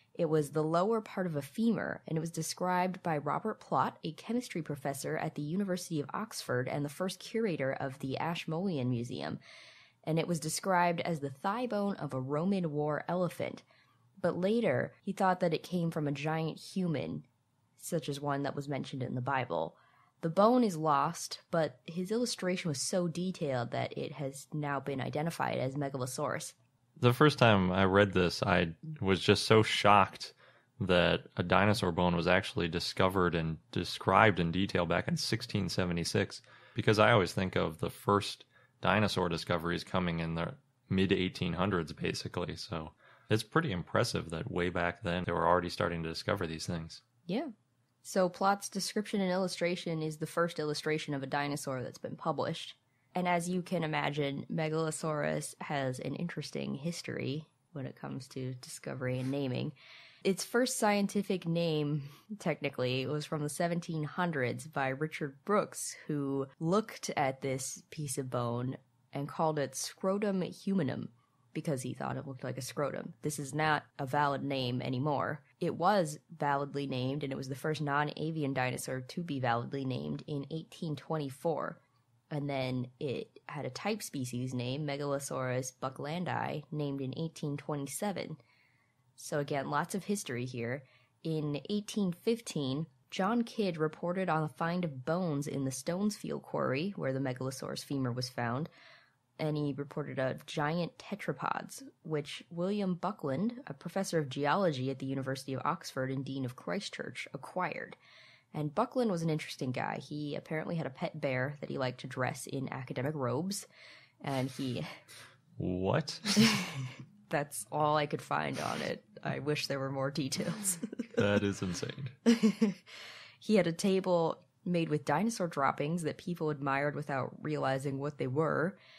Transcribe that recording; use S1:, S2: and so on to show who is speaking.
S1: It was the lower part of a femur, and it was described by Robert Plot, a chemistry professor at the University of Oxford and the first curator of the Ashmolean Museum and it was described as the thigh bone of a Roman war elephant. But later, he thought that it came from a giant human, such as one that was mentioned in the Bible. The bone is lost, but his illustration was so detailed that it has now been identified as Megalosaurus.
S2: The first time I read this, I was just so shocked that a dinosaur bone was actually discovered and described in detail back in 1676 because I always think of the first dinosaur discoveries coming in the mid 1800s, basically. So it's pretty impressive that way back then they were already starting to discover these things.
S1: Yeah. So Plot's description and illustration is the first illustration of a dinosaur that's been published. And as you can imagine, Megalosaurus has an interesting history when it comes to discovery and naming. Its first scientific name, technically, was from the 1700s by Richard Brookes, who looked at this piece of bone and called it scrotum humanum because he thought it looked like a scrotum. This is not a valid name anymore. It was validly named, and it was the first non avian dinosaur to be validly named in 1824. And then it had a type species name, Megalosaurus bucklandii, named in 1827. So, again, lots of history here. In 1815, John Kidd reported on a find of bones in the Stonesfield quarry where the Megalosaurus femur was found, and he reported of giant tetrapods, which William Buckland, a professor of geology at the University of Oxford and dean of Christ Church, acquired. And Buckland was an interesting guy. He apparently had a pet bear that he liked to dress in academic robes, and he.
S2: What?
S1: That's all I could find on it. I wish there were more details.
S2: that is insane.
S1: he had a table made with dinosaur droppings that people admired without realizing what they were.